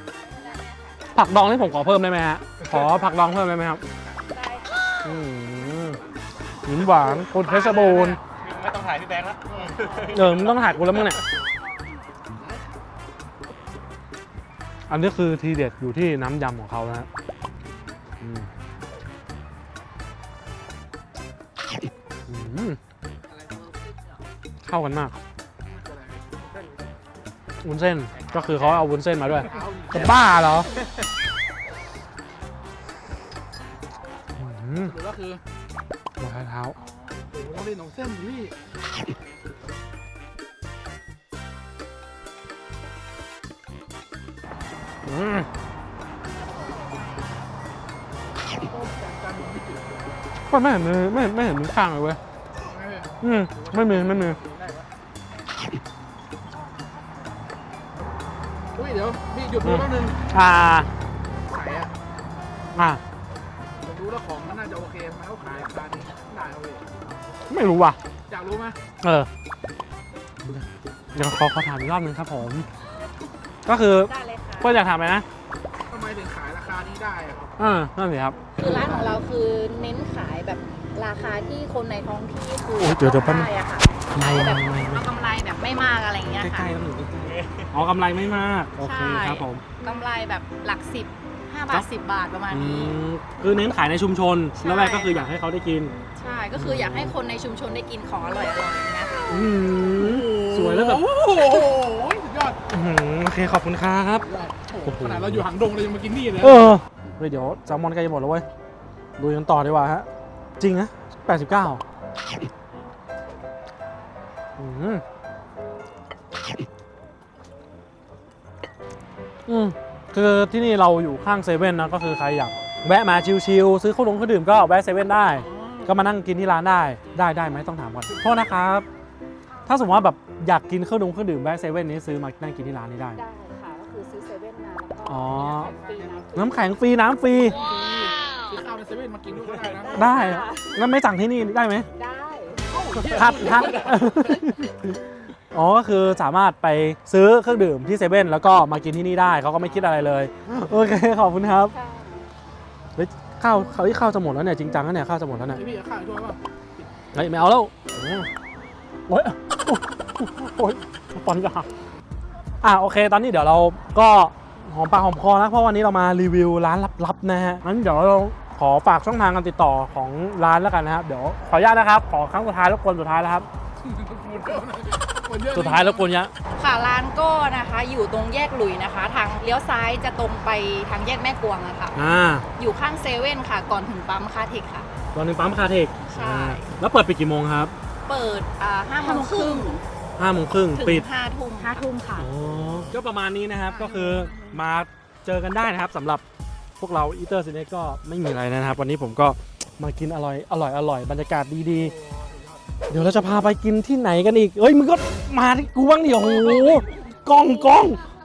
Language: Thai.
ผักดองนี่ผมขอเพิ่มได้ไหมฮะ ขอผักดองเพิ่มได้ไหมครับได้ค่ะอืมหินหวานคนเพชรบูรณ์ไม่ต้องถ่ายพี่แบงค์แล้วเออมึงต้องถ่ายกูแล้วมึงเนี่ย อันนี้คือทีเด็ดอยู่ที่น้ำยำของเขานะฮะอืมอืมเข้ากันมาก วุ้นเส้นก็คือเขาเอาวุ้นเส้นมาด้วยจะบ้าเหรออืมหรือว่าคือหัวเท้าโอ้โหเราเล่นของเส้นอยู่พี่อืมการบินไม่จุดก็ไม่เห็นมือไม่เห็นไม่เห็นมือข้างเลยเว้ยไม่เลยอืมไม่มีไม่มี ด้ปะอุ้ยเดี๋ยวพี่หยุดดูแป๊บนึงอ่าขายอะอ่าผมรู้แล้วของมันน่าจะโอเคไหมเขาขายราคานี้ได้เอาพี่ไม่รู้ว่ะ อยากรู้ไหมเออ เดี๋ยวขอขอถามอีกรอบนึงครับผม ก็คือได้เลยค่ะ เพื่อนอยากถามอะไรนะทำไมถึงขายราคานี้ได้อะครับ เออนั่นสิครับ คือร้านของเราคือเน้นขายแบบ ราคาที่คนในท้องที่คือโอ้ยเดี๋ยวเดี๋ยวแป๊บนึง ได้อะค่ะไม่ขายแบบไม่ไม่เอากำไรแบบไม่มากอะไรอย่างเงี้ยใกค่ะ ล้ๆแล้วหนูอ๋อกำไรไม่มากโอเคใช่ ครับผม กำไรแบบหลักสิบห้าบาทสิบบาทประมาณอืนี้มคือเน้นขายในชุมชน ใช่ แล้วแม่ก็คืออยากให้เขาได้กิน ใช่ก็คืออยากให้คนในชุมชนได้กินของอร่อยๆอย่างเงี้ยค่ะ อืมสวยแล้วแบบโอ้โหสุดยอดอื้อหือโอเคขอบคุณครับสุดยอดโอ้โห ขนาดเราอยู่หางดงเรายังมากินนี่เลยเออเฮ้ยเดี๋ยวแซลมอนใกล้จะหมดแล้วเว้ยดูกันต่อดีกว่าฮะ จริงนะ89อืมอืมคือที่นี่เราอยู่ข้างเซเว่นนะก็คือใครอยากแวะมาชิลๆซื้อข้าวดงเครื่องดื่มก็แวะเซเว่นได้ ก็มานั่งกินที่ร้านได้ได้ได้ไหมต้องถามก่อนโทษนะครับ ถ้าสมมติว่าแบบอยากกินเครื่องดงเครื่องดื่มแวะเซเว่นนี้ซื้อมานั่งกินที่ร้านนี้ได้ได้ค่ะก็คือซื้อเซเว่นมาแล้วก็อ๋อน้ำแข็งฟรีน้ำแข็งฟรีน้ำฟรีซื้อข้าวใน เซเว่นมากินด้วยก็ได้นะได้งั้นไม่สั่งที่นี่ได้ไหมได้คัดคัดอ๋อก็คือสามารถไปซื้อเครื่องดื่มที่เซเว่นแล้วก็มากินที่นี่ได้เขาก็ไม่คิดอะไรเลย โอเคขอบคุณครับค่ะเฮ้ยข้าวเขาข้าวจะหมดแล้วเนี่ยจริงจังแล้วเนี่ยข้าวจะหมดแล้วเนี่ยพี่พี่เอาข้าวด้วยป่ะเฮ้ยไม่เอาแล้วอืมโอ้ยโอ้ยปัญญาอะโอเค ตอนนี้เดี๋ยวเราก็หอมปากหอมคอนะเพราะวันนี้เรามารีวิวร้านลับๆนะฮะงั้นเดี๋ยวเรา ขอฝากช่องทางการติดต่อของร้านแล้วกันนะครับ เดี๋ยวขออนุญาตนะครับ ขอครั้งสุดท้ายรบกวนสุดท้ายแล้วครับคนเยอะนะสุดท้ายรบกวนยะค่ะร้านก็นะคะอยู่ตรงแยกหลุยนะคะ ทางเลี้ยวซ้ายจะตรงไปทางแยกแม่กวงอะค่ะ อ่าอยู่ข้างเซเว่นค่ะ ก่อนถึงปั๊มคาเทคค่ะ ตอนหนึ่งปั๊มคาเทคใช่ อ่าแล้วเปิดปิดกี่โมงครับเปิดอ่าห้าโมงครึ่งห้าโมงครึ่งถึงปิด ห้าทุ่มห้าทุ่มค่ะ อ๋อก็ประมาณนี้นะครับก็คือมาเจอกันได้นะครับสำหรับพ วกเราอีเตอร์ซินเนก็ไม่มีอะไรนะครับ วันนี้ผมก็มากินอร่อยอร่อยอร่อยบรรยากาศดีๆ เดี๋ยวเราจะพาไปกินที่ไหนกันอีกเอ้ยมึงก็มาที่กูบ้างดิโอ้โหกล้องกล้อง